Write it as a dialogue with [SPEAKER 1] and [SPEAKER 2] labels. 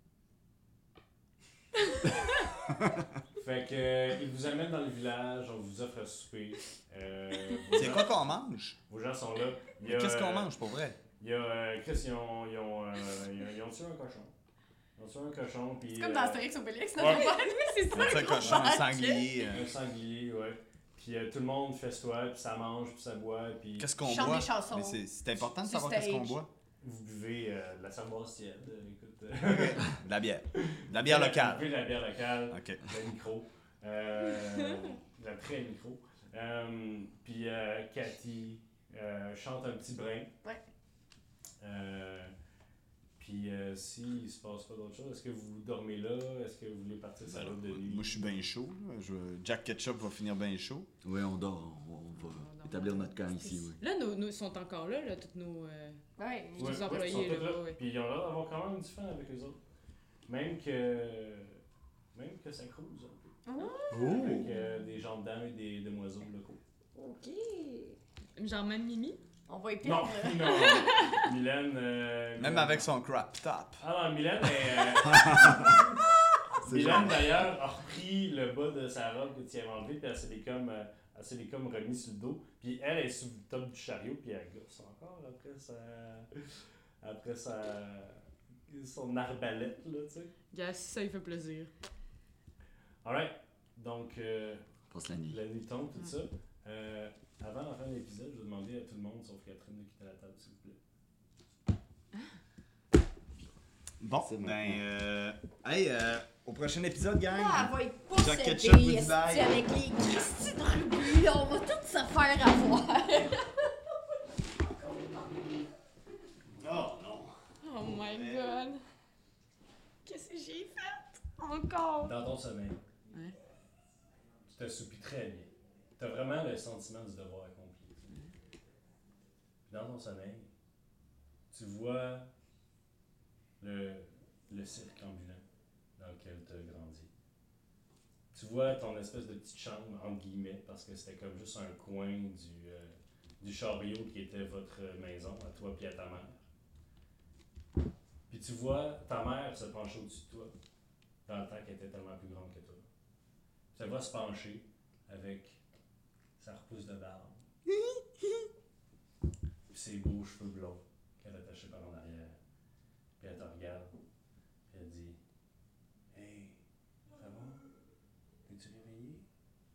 [SPEAKER 1] Fait que, euh, il vous amène dans le village, on vous offre à souper. Euh, vos
[SPEAKER 2] C'est
[SPEAKER 1] gens-
[SPEAKER 2] quoi qu'on mange
[SPEAKER 1] Vos gens sont là. Il y a,
[SPEAKER 2] Qu'est-ce
[SPEAKER 1] euh,
[SPEAKER 2] qu'on mange pour vrai
[SPEAKER 1] Il y a, euh, Chris, ils ont, ils ont, euh, ils ont- ils ont tué un cochon. Ils ont tué un cochon, puis...
[SPEAKER 3] C'est comme
[SPEAKER 1] euh,
[SPEAKER 3] dans Astérix Obélix, non?
[SPEAKER 1] ouais.
[SPEAKER 3] c'est
[SPEAKER 2] On fait un cochon, un sanglier. euh,
[SPEAKER 1] Un sanglier, ouais. Puis euh, tout le monde festoie, puis ça mange, puis ça boit, puis
[SPEAKER 2] Qu'est-ce qu'on
[SPEAKER 3] Chante
[SPEAKER 2] boit
[SPEAKER 3] des chansons.
[SPEAKER 2] Mais c'est- c'est important de
[SPEAKER 3] Sur
[SPEAKER 2] savoir qu'est-ce qu'on
[SPEAKER 3] stage.
[SPEAKER 2] boit.
[SPEAKER 1] vous buvez euh, de la sambossienne, écoute. euh,
[SPEAKER 2] De la bière. De la bière
[SPEAKER 1] Vous
[SPEAKER 2] locale.
[SPEAKER 1] buvez de la bière locale.
[SPEAKER 2] Ok.
[SPEAKER 1] le micro. Euh, la très micro. Euh, puis euh, Cathy euh, chante un petit brin.
[SPEAKER 3] Ouais.
[SPEAKER 1] Euh, puis euh, s'il se passe pas d'autre chose, est-ce que vous dormez là? Est-ce que vous voulez partir sur la route de nuit?
[SPEAKER 2] Ben, Moi, je suis bien chaud. là. Je- Jack Ketchup va finir bien chaud.
[SPEAKER 4] Oui, on dort, on, on va
[SPEAKER 5] On dort.
[SPEAKER 4] établir notre camp ici, oui.
[SPEAKER 5] Là, nos, nos- sont encore là, là, toutes nos. euh,
[SPEAKER 3] Ouais.
[SPEAKER 5] tous les employés,
[SPEAKER 1] ils sont
[SPEAKER 5] là,
[SPEAKER 1] tous là.
[SPEAKER 5] ouais, ouais.
[SPEAKER 1] Puis ils ont l'air d'avoir quand même du fun avec les autres. Même que, même que ça crouse un peu. Avec euh, des jambes d'âme et des demoiselles locaux.
[SPEAKER 6] Ok.
[SPEAKER 5] Genre, même Mimi.
[SPEAKER 3] On va épiler.
[SPEAKER 1] Non,
[SPEAKER 3] euh,
[SPEAKER 1] non. Mylène. euh,
[SPEAKER 2] Même
[SPEAKER 1] Mylène-
[SPEAKER 2] avec son crap top.
[SPEAKER 1] Alors, Mylène est. euh, Mylène, d'ailleurs, a repris le bas de sa robe que tu avais enlevé, puis elle s'est les comme, euh, elle s'est les comme remis sur le dos. Puis elle est sous le top du chariot, puis elle gosse encore après sa. Après sa. Son arbalète, là, tu sais.
[SPEAKER 5] Gars, si ça lui fait plaisir.
[SPEAKER 1] Alright. Donc, euh,
[SPEAKER 4] On passe la nuit.
[SPEAKER 1] la nuit tombe, tout ça. Euh, avant la fin de l'épisode, je vais demander à tout le monde, sauf Catherine, de quitter la table, s'il vous plaît.
[SPEAKER 2] Bon,
[SPEAKER 4] C'est bon.
[SPEAKER 2] ben, euh, hey, euh, au prochain épisode, gang.
[SPEAKER 3] Là, elle va être
[SPEAKER 2] Jack Ketchup,
[SPEAKER 3] possédée
[SPEAKER 2] goodbye.
[SPEAKER 3] esti, avec les Christy de rubis. là. On va toutes se faire avoir.
[SPEAKER 2] Oh non.
[SPEAKER 5] Oh my
[SPEAKER 2] Ouais.
[SPEAKER 5] god.
[SPEAKER 3] Qu'est-ce que j'ai fait? Encore.
[SPEAKER 1] Dans ton sommeil,
[SPEAKER 5] Ouais.
[SPEAKER 1] tu t'assoupis très bien. Tu as vraiment le sentiment du devoir accompli. Puis dans ton sommeil, tu vois le, le cirque ambulant dans lequel tu as grandi. Tu vois ton espèce de petite chambre, entre guillemets, parce que c'était comme juste un coin du, euh, du chariot qui était votre maison, à toi puis à ta mère. Puis tu vois ta mère se pencher au-dessus de toi dans le temps qu'elle était tellement plus grande que toi. Ça va se pencher avec sa repousse de barbe. Puis ses beaux cheveux blonds qu'elle attachait par en arrière. Puis elle te regarde. Puis elle dit Hey, ça va? Es-tu réveillé?